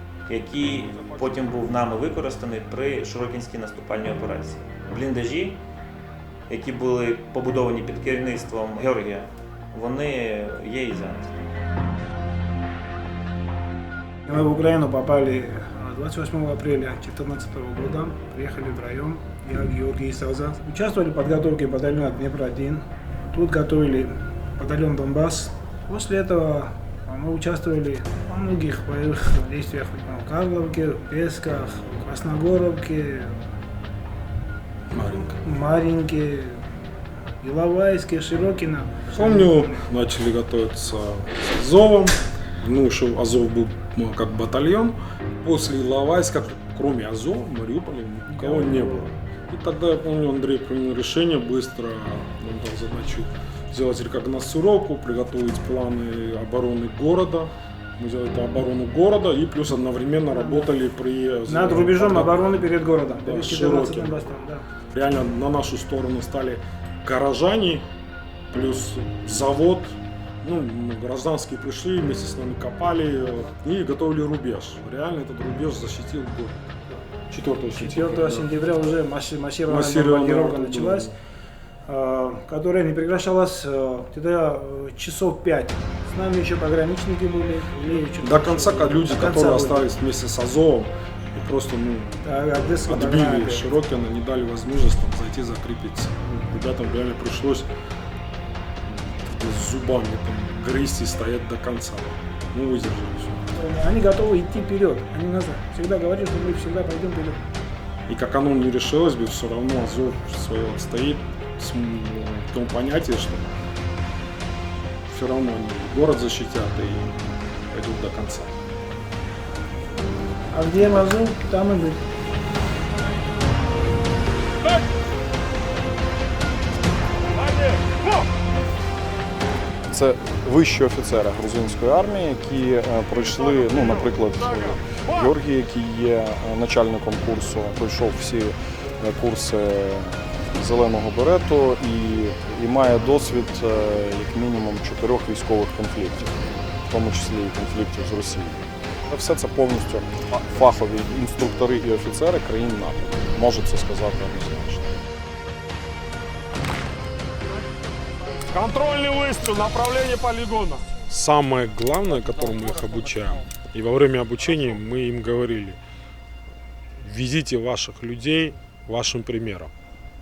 який потім був нами використаний при Широкінській наступальній операції. Бліндажі, які були побудовані під керівництвом Георгія, вони є і зараз. Мы в Украину попали 28 апреля 2014 года, приехали вдвоем, я, Георгий и Саза. Участвовали в подготовке батальона Днепр-1, тут готовили батальон Донбасс. После этого мы участвовали во многих боевых действиях в Карловке, Песках, в Красногоровке, Маринка. Маринке, Иловайске, Широкино. Помню, начали готовиться с Азовом. Ну, что Азов был ну, как батальон. После Иловайска, кроме Азова, в Мариуполе никого не было. Тогда, я помню, Андрей принял решение быстро, он дал задачу сделать рекогносцировку, приготовить планы обороны города. Мы сделали это оборону города и плюс одновременно работали при... Над рубежом подго- обороны перед городом. Да, перед 14 Широким. бастом, да. реально на нашу сторону стали горожане, плюс завод. Ну, гражданские пришли, вместе с нами копали э, и готовили рубеж. Реально этот рубеж защитил город. 4 сентября. 4 сентября уже масси- массированная Массированная бомбардировка началась, да. э, которая не прекращалась э, где-то э, часов 5. С нами еще пограничники были. и чуть До конца как люди, до конца которые были. остались вместе с Азовом, и просто ну, Одесса отбили догнали. Широкино, не дали возможность там зайти закрепиться. Ну, Ребятам реально пришлось с зубами там грызть и стоять до конца. Ну, выдержали все страны, они готовы идти вперед, они назад. Всегда говорили, что мы всегда пойдем вперед. И как оно не решилось бы, все равно Азов свое стоит в том понятии, что все равно они город защитят и пойдут до конца. А где Азов, там и быть. Це вищі офіцери грузинської армії, які е, пройшли, ну, наприклад, Георгій, який є е, начальником курсу, пройшов всі е, курси зеленого берету і, і має досвід як мінімум чотирьох військових конфліктів, в тому числі і конфліктів з Росією. Все це повністю фахові інструктори і офіцери країн НАТО. Можу це сказати Контрольный выстрел, направление полигона. Самое главное, которому мы их обучаем, и во время обучения мы им говорили, ведите ваших людей вашим примером.